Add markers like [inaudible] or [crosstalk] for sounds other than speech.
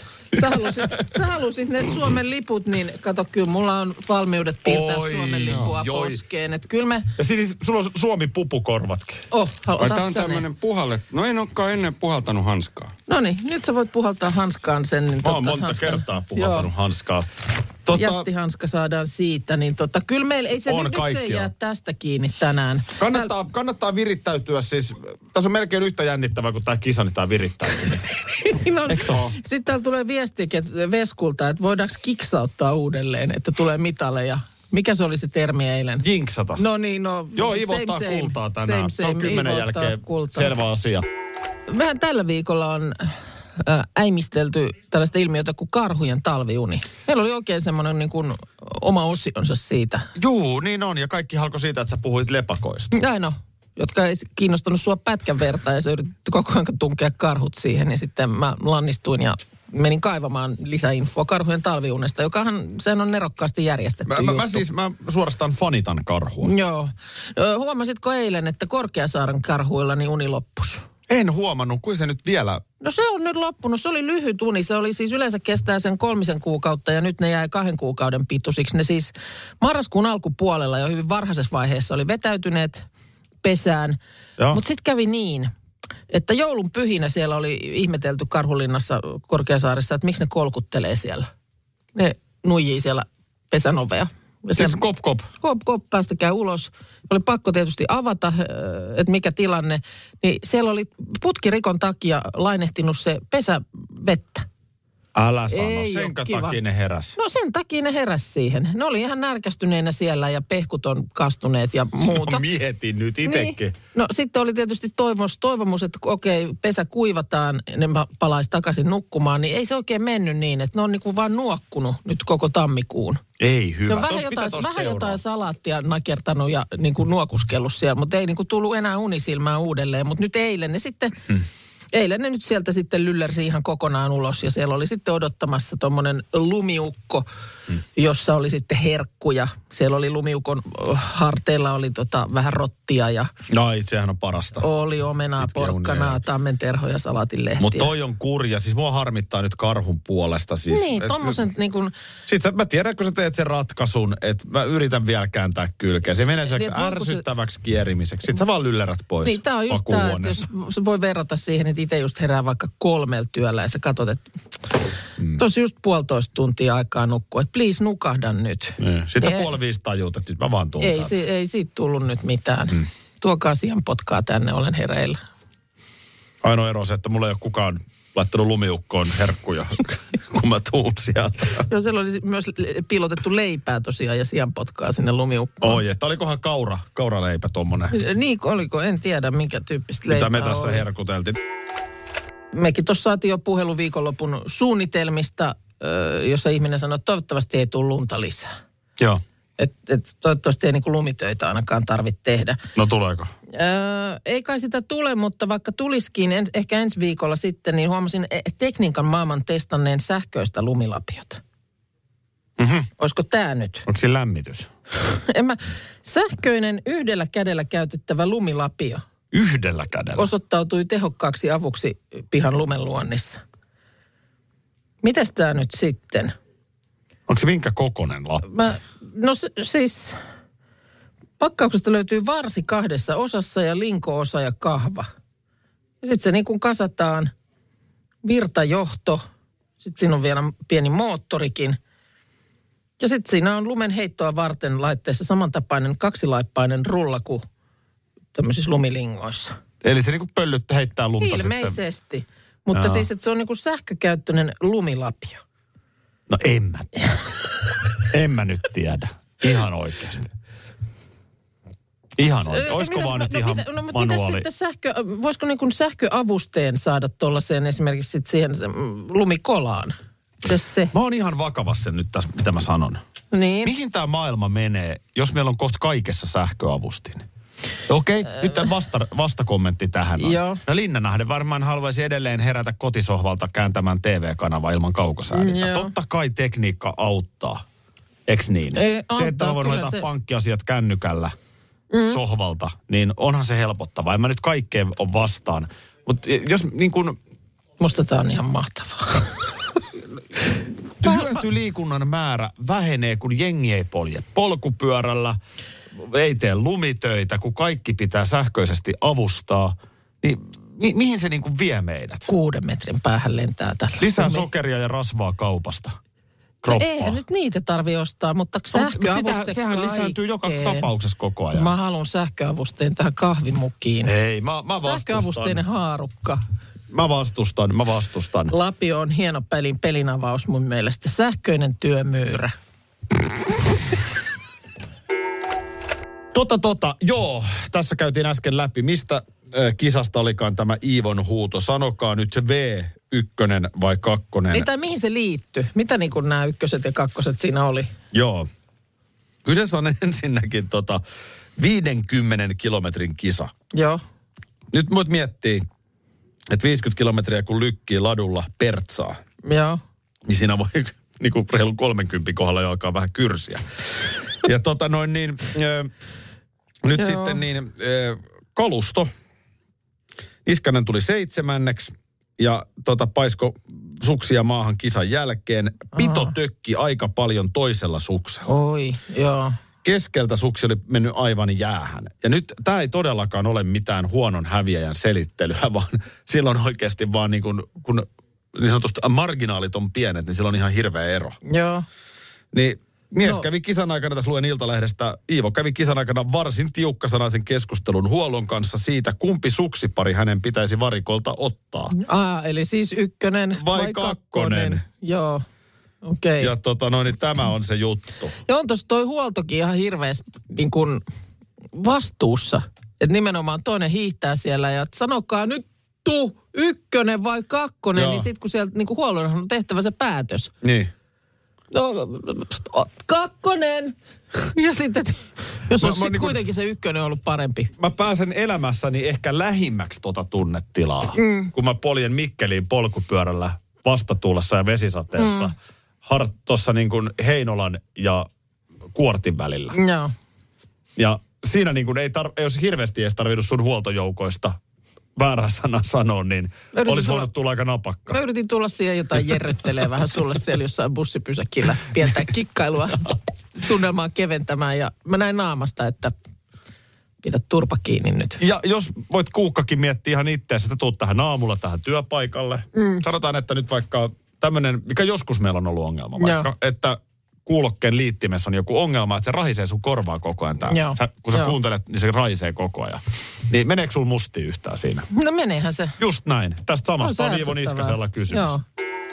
sä halusit, sä halusit ne Suomen liput, niin kato, kyllä mulla on valmiudet piirtää Oi, Suomen no, lipua joi. poskeen. Että kyllä me... Ja siis sulla on Suomi-pupukorvatkin. Oh, hal, Ai otat tää on sä ne? tämmönen puhalle. No en olekaan ennen puhaltanut hanskaa. No niin, nyt sä voit puhaltaa hanskaan sen. Niin Mä oon tota, monta hanskan- kertaa puhaltanut Joo, hanskaa. Tota, jättihanska saadaan siitä, niin tota, kyllä meillä ei se, On nyt, nyt se ei kaikkea. jää tästä kiinni tänään. kannattaa, kannattaa virittäytyä siis. Tässä on melkein yhtä jännittävää kuin tämä kisa, niin tämä virittäytyminen. [laughs] no, Sitten täällä tulee viestikin että Veskulta, että voidaanko kiksauttaa uudelleen, että tulee mitaleja. Mikä se oli se termi eilen? Jinksata. No niin, no Joo, Ivo ottaa kultaa Same, tänään. se on same, kymmenen Ivo ottaa jälkeen kultaa. selvä asia. Vähän tällä viikolla on äh, äimistelty tällaista ilmiötä kuin karhujen talviuni. Meillä oli oikein semmoinen niin kuin oma osionsa siitä. Juu, niin on. Ja kaikki alkoi siitä, että sä puhuit lepakoista. Näin on no, jotka ei kiinnostanut sua pätkän verta ja se yritti koko ajan tunkea karhut siihen. Ja sitten mä lannistuin ja menin kaivamaan lisäinfoa karhujen talviunesta, jokahan sen on nerokkaasti järjestetty Mä, mä, mä juttu. siis mä suorastaan fanitan karhua. Joo. Ö, Huomasitko eilen, että Korkeasaaren karhuilla niin uni loppus? En huomannut, kuin se nyt vielä... No se on nyt loppunut. Se oli lyhyt uni. Se oli siis yleensä kestää sen kolmisen kuukautta ja nyt ne jäi kahden kuukauden pituisiksi. Ne siis marraskuun alkupuolella jo hyvin varhaisessa vaiheessa oli vetäytyneet pesään. Joo. Mutta sitten kävi niin, että joulun pyhinä siellä oli ihmetelty Karhulinnassa Korkeasaaressa, että miksi ne kolkuttelee siellä. Ne nuijii siellä pesän ovea. Ja Siis sen- kop kop. kop, kop, päästäkää ulos. Oli pakko tietysti avata, ö, että mikä tilanne. Niin siellä oli putkirikon takia lainehtinut se pesä vettä. Älä sano, Ei oo senkö kiva. takia ne heräs. No sen takia ne heräs siihen. Ne oli ihan närkästyneinä siellä ja pehkut on kastuneet ja muuta. No, mietin nyt itekin. Niin. No sitten oli tietysti toivomus, toivomus että kun okei, pesä kuivataan, ne ma- palaisi takaisin nukkumaan, niin ei se oikein mennyt niin, että ne on niinku vaan nuokkunut nyt koko tammikuun. Ei hyvä. No vähän, Tosta pitää jotain, tosta vähän seuraa. jotain salaattia nakertanut ja niin kuin nuokuskellut siellä, mutta ei niin kuin tullut enää unisilmään uudelleen. Mutta nyt eilen ne sitten, hmm. eilen ne nyt sieltä sitten lyllersi ihan kokonaan ulos ja siellä oli sitten odottamassa tuommoinen lumiukko, hmm. jossa oli sitten herkkuja. Siellä oli lumiukon oh, harteilla oli tota vähän rottia ja No ei, sehän on parasta. oli omenaa, Mitkä porkkanaa, unelmia. tammenterhoja, salaatinlehtiä. Mutta toi on kurja. Siis mua harmittaa nyt karhun puolesta. Siis, Niin, Et- tommosen niin kuin... Sitten sä- mä tiedän, kun sä teet sen ratkaisun, että mä yritän vielä kääntää kylkeä. Se menee sellaiseksi Niin, että voiko se- ärsyttäväksi kierimiseksi. Sitten sä vaan lyllerät pois Niin, tämä on just tämä, että makuuhuoneesta. jos se voi verrata siihen, että itse just herää vaikka kolmelta työllä ja sä katsot, että mm. tosi just puolitoista tuntia aikaa nukkua, että please nukahda nyt. Niin. Sitten sä Ei. puoli viisi tajuut, että nyt mä vaan tuun Ei, täältä. si, ei siitä tullut nyt mitään. Mm. Tuokaa sian potkaa tänne, olen hereillä. Ainoa ero on se, että mulla ei ole kukaan laittanut lumiukkoon herkkuja, [laughs] kun mä tuun sieltä. Joo, siellä oli myös piilotettu leipää tosiaan ja sian potkaa sinne lumiukkoon. Oi, että olikohan kaura, kauraleipä tuommoinen, Niin, oliko? En tiedä, minkä tyyppistä leipää mitä me tässä oli. herkuteltiin. Mekin tuossa saatiin jo puhelu viikonlopun suunnitelmista, ö, jossa ihminen sanoi, että toivottavasti ei tule lunta lisää. Joo, Et, et toivottavasti ei niinku lumitöitä ainakaan tarvitse tehdä. no tuleeko? Öö, ei kai sitä tule, mutta vaikka tulisikin en, ehkä ensi viikolla sitten, niin huomasin eh, tekniikan maailman testanneen sähköistä lumilapiota. Mm-hmm. Olisiko tämä nyt? Onko siinä lämmitys? En mä, sähköinen yhdellä kädellä käytettävä lumilapio Yhdellä kädellä. osoittautui tehokkaaksi avuksi pihan lumenluonnissa. Mitäs tämä nyt sitten? Onko se minkä kokonen lappu? Mä, no s- siis, pakkauksesta löytyy varsi kahdessa osassa ja linkoosa ja kahva. Ja sitten se niin kuin kasataan, virtajohto, sitten siinä on vielä pieni moottorikin. Ja sitten siinä on lumen heittoa varten laitteessa samantapainen kaksilaippainen rulla kuin tämmöisissä lumilingoissa. Eli se niinku pöllyt heittää lunta sitten. Ilmeisesti. Mutta Joo. siis, että se on niin kuin sähkökäyttöinen lumilapio. No en mä tiedä. en mä nyt tiedä. Ihan oikeasti. Ihan oikeasti. Ö, Olisiko mitäs- vaan nyt no, ihan mitä- no, mutta mitäs manuaali? sitten sähkö, voisiko niin kuin sähköavusteen saada tuollaiseen esimerkiksi sit siihen se, mm, lumikolaan? Mitäs se? Mä oon ihan vakavassa nyt tässä, mitä mä sanon. Niin. Mihin tämä maailma menee, jos meillä on kohta kaikessa sähköavustin? Okei, okay, nyt tää vasta, vastakommentti tähän. On. Joo. No Linna nähden varmaan haluaisi edelleen herätä kotisohvalta kääntämään TV-kanavaa ilman kaukosäädintä. Mm, joo. Totta kai tekniikka auttaa. Eks niin? Ei, se, auttaa, että mä voin kyllä hoitaa se- pankkiasiat kännykällä mm. sohvalta, niin onhan se helpottavaa. En mä nyt kaikkeen ole vastaan. Mutta jos niin kun, Musta tää on ihan mahtavaa. [laughs] hyötyliikunnan määrä vähenee, kun jengi ei polje polkupyörällä, ei tee lumitöitä, kun kaikki pitää sähköisesti avustaa, niin mi- mihin se niin kuin vie meidät? Kuuden metrin päähän lentää tällä. Lisää lumi. sokeria ja rasvaa kaupasta. No Kroppaa. Eihän nyt niitä tarvi ostaa, mutta Mutta sähköavuste sitähän- Sehän lisääntyy joka kaikkeen. tapauksessa koko ajan. Mä haluan sähköavusteen tähän kahvimukiin. Ei, mä, mä Sähköavusteinen vastustan. haarukka. Mä vastustan, mä vastustan. Lapio on hieno pelin pelinavaus mun mielestä. Sähköinen työmyyrä. Tota, tota, joo. Tässä käytiin äsken läpi, mistä ö, kisasta olikaan tämä Iivon huuto. Sanokaa nyt V, ykkönen vai kakkonen. Niin, tai mihin se liittyy? Mitä niin kuin nämä ykköset ja kakkoset siinä oli? Joo. Kyseessä on [laughs] ensinnäkin tota 50 kilometrin kisa. Joo. Nyt muut miettii, että 50 kilometriä kun lykkii ladulla pertsaa, Joo. niin siinä voi [laughs] niinku reilun 30 kohdalla jo alkaa vähän kyrsiä. Ja tota noin niin, ö, nyt Joo. Joo. sitten niin ö, kalusto. Niskanen tuli seitsemänneksi ja tota paisko suksia maahan kisan jälkeen. Pito tökki aika paljon toisella suksella. Oi, joo. keskeltä suksi oli mennyt aivan jäähän. Ja nyt tämä ei todellakaan ole mitään huonon häviäjän selittelyä, [laughs] vaan silloin oikeasti vaan niin kuin, kun niin sanotusti marginaalit on pienet, niin silloin on ihan hirveä ero. Joo. Niin Mies No. no. kävi kisan aikana, tässä luen Iltalehdestä, Iivo kävi kisan aikana varsin tiukkasanaisen keskustelun huollon kanssa siitä, kumpi suksipari hänen pitäisi varikolta ottaa. Ah, eli siis ykkönen vai, Vai kakkonen. kakkonen. Joo, okei. Ja Okay. tota noin, niin tämä on se juttu. Ja on tuossa toi huoltokin ihan hirveässä niin kun vastuussa. Että nimenomaan toinen hiihtää siellä ja et sanokaa nyt tu, ykkönen vai kakkonen, Joo. Joo. niin sitten kun sieltä niin kun huollonhan on tehtävä se päätös. Niin. No, o- kakkonen! Ja sitten, et jos Mä- on mä sit niinku- kuitenkin se ykkönen ollut parempi. Mä pääsen elämässäni ehkä lähimmäksi tota tunnetilaa, mm. kun mä poljen Mikkeliin polkupyörällä vastatuulessa ja vesisateessa. Mm. Tuossa niin kuin Heinolan ja Kuortin välillä. Joo. Ja siinä niin kuin ei, tar- ei olisi hirveästi edes tarvinnut sun huoltojoukoista väärä sana sanoa, niin Yritin olisi tulla- voinut tulla aika napakka. Mä yritin tulla siihen jotain jerrettelee vähän sulle siellä jossain bussipysäkillä. Pientä kikkailua tunnelmaa keventämään ja mä näin naamasta, että pidä turpa kiinni nyt. Ja jos voit kuukkakin miettiä ihan itseäsi, että tuut tähän aamulla tähän työpaikalle. Mm. Sanotaan, että nyt vaikka tämmöinen, mikä joskus meillä on ollut ongelma, vaikka, Joo. että kuulokkeen liittimessä on joku ongelma, että se rahisee sun korvaa koko ajan. Tää. Joo. Sä, kun sä Joo. kuuntelet, niin se rahisee koko ajan. Niin meneekö sulla musti yhtään siinä? No meneehän se. Just näin. Tästä samasta se on Iivo ärsyttävää. Niskasella kysymys. Joo.